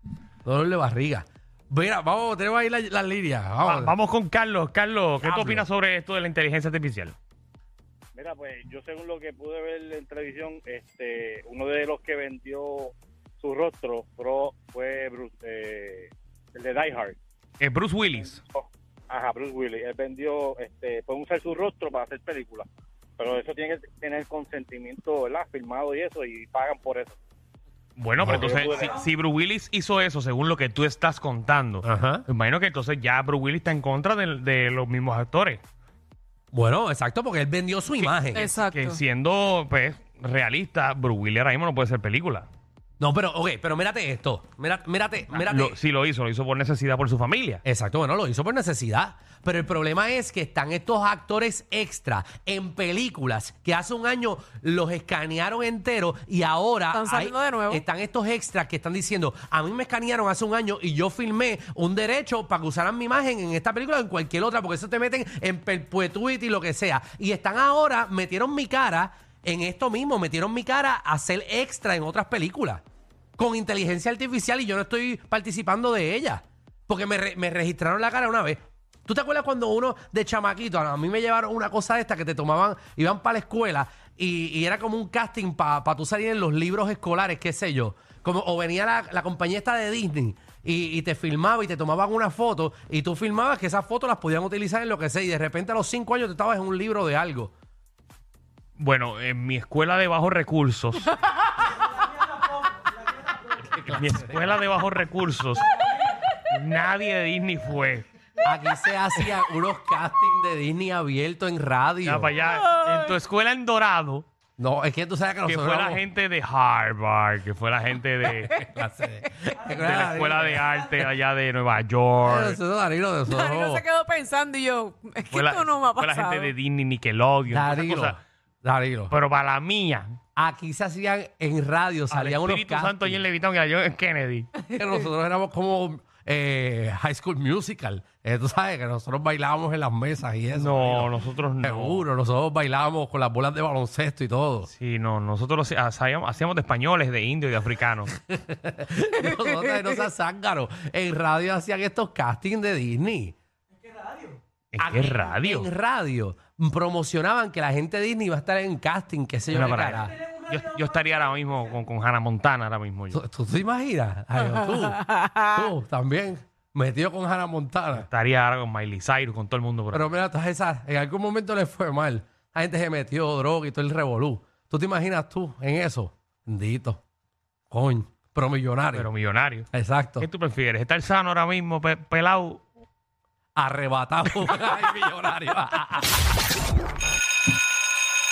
Dolor de barriga. Mira, vamos, tenemos ahí la- las líneas. Va- Vamos. vamos con Carlos. Carlos, ¿qué tú Diablo. opinas sobre esto de la inteligencia artificial? Mira, pues yo según lo que pude ver en televisión, este, uno de los que vendió su rostro pro fue Bruce, eh, el de Die Hard. Eh, Bruce Willis. Ajá, Bruce Willis. Él vendió, este, pueden usar su rostro para hacer películas. Pero eso tiene que tener consentimiento, ¿verdad? Firmado y eso, y pagan por eso. Bueno, pero No, entonces, Bruce si, Willis. si Bruce Willis hizo eso, según lo que tú estás contando, Ajá. me imagino que entonces ya Bruce Willis está en contra de, de los mismos actores. Bueno, exacto, porque él vendió su imagen. Exacto. Que siendo, pues, realista, Bruce Willis ahora mismo no puede ser película. No, pero, ok, pero mírate esto. Mira- Mírate, mírate. Lo- sí, lo hizo, lo hizo por necesidad por su familia. Exacto, bueno, lo hizo por necesidad. Pero el problema es que están estos actores extra en películas que hace un año los escanearon entero y ahora Están saliendo de nuevo. están estos extras que están diciendo, a mí me escanearon hace un año y yo filmé un derecho para que usaran mi imagen en esta película o en cualquier otra, porque eso te meten en perpetuity y lo que sea. Y están ahora, metieron mi cara en esto mismo, metieron mi cara a ser extra en otras películas con inteligencia artificial y yo no estoy participando de ella. Porque me, re- me registraron la cara una vez. ¿Tú te acuerdas cuando uno de chamaquito, a mí me llevaron una cosa de esta que te tomaban, iban para la escuela y, y era como un casting para tú salir en los libros escolares, qué sé yo? Como, o venía la, la compañía esta de Disney y, y te filmaba y te tomaban una foto y tú filmabas que esas fotos las podían utilizar en lo que sea y de repente a los cinco años tú estabas en un libro de algo. Bueno, en mi escuela de bajos recursos. en mi escuela de bajos recursos. nadie de Disney fue. Aquí se hacían unos castings de Disney abiertos en radio. Ya para allá. En tu escuela en Dorado, No, es que tú sabes que que nosotros fue la éramos- gente de Harvard, que fue la gente de, de clase de, de la escuela de arte allá de Nueva York. Eso, Danilo, de Danilo se quedó pensando y yo, es que Fue la, esto no me ha fue la pasado. gente de Disney, Nickelodeon. todas esas Danilo, cosas. Danilo. Pero para la mía, Aquí se hacían en radio, al salían unos Espíritu Santo y en castings. Levitón, que yo en Kennedy. que Nosotros éramos como eh, High School Musical. Eh, tú sabes que nosotros bailábamos en las mesas y eso. No, Danilo. nosotros no. Seguro, nosotros bailábamos con las bolas de baloncesto y todo. Sí, no, nosotros lo hacíamos, hacíamos de españoles, de indios y de africanos. Nosotros no seas zángano. En radio hacían estos castings de Disney. ¿En qué Aquí, radio? Ah, En radio. Promocionaban que la gente de Disney iba a estar en casting, qué sé yo. Mira qué para cara. allá. Yo, yo estaría ahora mismo con, con Hannah Montana, ahora mismo yo. ¿Tú, tú te imaginas? Ay, tú, tú también, metido con Hannah Montana. Estaría ahora con Miley Cyrus, con todo el mundo. por ahí. Pero mira, todas esas, en algún momento le fue mal. La gente se metió droga y todo el revolú. ¿Tú te imaginas tú en eso? Bendito. Coño, pero millonario. pero millonario. Exacto. ¿Qué tú prefieres? ¿Estar sano ahora mismo, pe- pelado? Arrebatado. Ay, millonario.